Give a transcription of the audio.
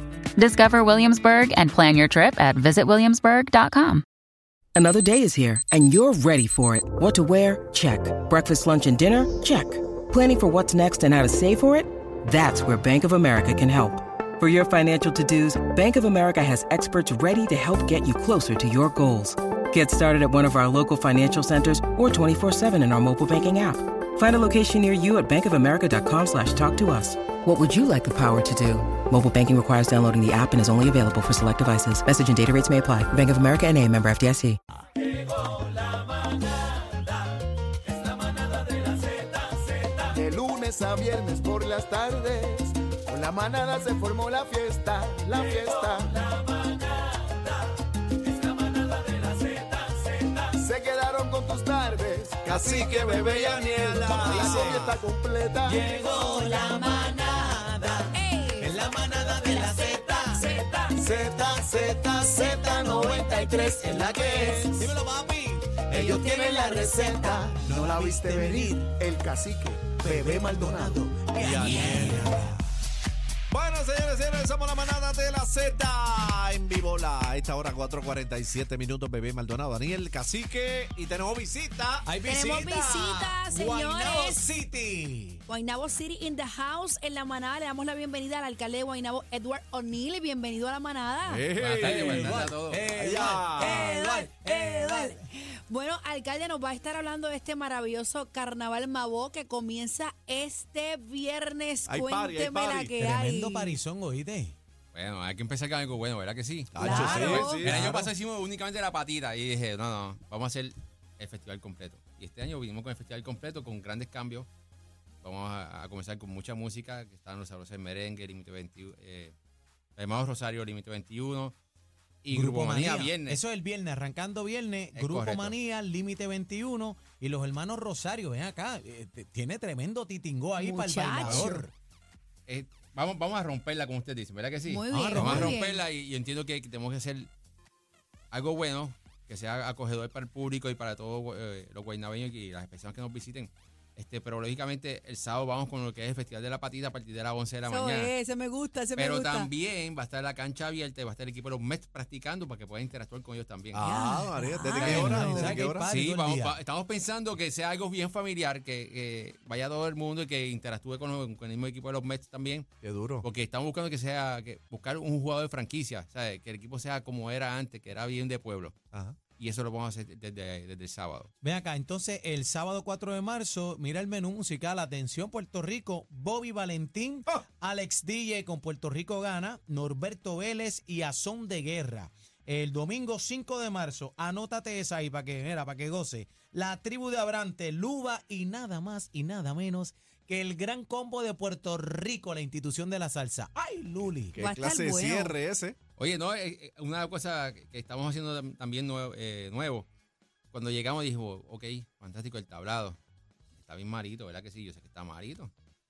Discover Williamsburg and plan your trip at visitwilliamsburg.com. Another day is here, and you're ready for it. What to wear? Check. Breakfast, lunch, and dinner? Check. Planning for what's next and how to save for it? That's where Bank of America can help. For your financial to-dos, Bank of America has experts ready to help get you closer to your goals. Get started at one of our local financial centers or 24-7 in our mobile banking app. Find a location near you at bankofamerica.com slash talk to us. What would you like the power to do? Mobile banking requires downloading the app and is only available for select devices. Message and data rates may apply. Bank of America and a member FDIC. De lunes a viernes por las tardes, con la manada se formó la fiesta, la fiesta. Se quedaron con tus tardes, cacique, bebé y aniela. La serie está completa. Llegó la manada, en la manada de la Z, Z, Z, 93 es la que es. Dímelo, papi. Ellos tienen la receta, no la viste venir. El cacique, bebé Maldonado. Bueno, señores, señores, somos la manada de la Z en vivo la- a esta hora 4:47 minutos, bebé Maldonado, Daniel Cacique y tenemos visita. Hay Tenemos visita, señores. Guaynabo City. Guaynabo City in the house, en la manada. Le damos la bienvenida al alcalde de Guaynabo, Edward O'Neill. Bienvenido a la manada. Buenas tardes, buenas tardes a todos. Bueno, alcalde, nos va a estar hablando de este maravilloso carnaval Mabó que comienza este viernes. Hay party, hay Cuénteme la party. que Tremendo hay. parizón, oíste. Bueno, hay que empezar con algo bueno, ¿verdad que sí? Claro. El año pasado hicimos únicamente la patita y dije, no, no, vamos a hacer el festival completo. Y este año vinimos con el festival completo con grandes cambios. Vamos a, a comenzar con mucha música, que están los sabrosos del merengue, Límite 21, eh, Hermanos Rosario, Límite 21 y Grupo Manía, Viernes. Eso es el viernes, arrancando viernes. Es Grupo correcto. Manía, Límite 21 y los hermanos Rosario, ven acá. eh, te- tiene tremendo titingó ahí para el Muchacho. bailador. Eh, vamos, vamos a romperla, como usted dice, ¿verdad que sí? Muy vamos bien, a romper- muy vamos a bien. romperla y, y entiendo que, que tenemos que hacer algo bueno, que sea acogedor para el público y para todos eh, los guaynabeños y las personas que nos visiten. Este, pero lógicamente el sábado vamos con lo que es el Festival de la Patita a partir de las 11 de la Eso mañana. es, ese me gusta, ese me Pero gusta. también va a estar la cancha abierta y va a estar el equipo de los Mets practicando para que puedan interactuar con ellos también. Ah, María, ¿desde qué Claro. hora? O ¿Desde sea, qué que hora? pa- Sí, todo el vamos- día. va- estamos pensando que sea algo bien familiar, que, que vaya todo el mundo y que interactúe con, los- con el mismo equipo de los Mets también. Qué duro. Porque estamos buscando que sea, que buscar un jugador de franquicia, ¿sabes? Que el equipo sea como era antes, que era bien de pueblo. Ajá. Y eso lo vamos a hacer desde, desde el sábado. Ven acá, entonces el sábado 4 de marzo, mira el menú musical, atención Puerto Rico, Bobby Valentín, Alex DJ con Puerto Rico Gana, Norberto Vélez y Azón de Guerra. El domingo 5 de marzo, anótate esa ahí para que, mira, para que goce. La tribu de Abrante, Luba y nada más y nada menos que el gran combo de Puerto Rico, la institución de la salsa. ¡Ay, Luli! Qué Va a estar clase de bueno. cierre ese. Oye, no, eh, eh, una cosa que estamos haciendo tam- también nue- eh, nuevo. Cuando llegamos dijimos, ok, fantástico el tablado. Está bien marito, ¿verdad que sí? Yo sé que está marito.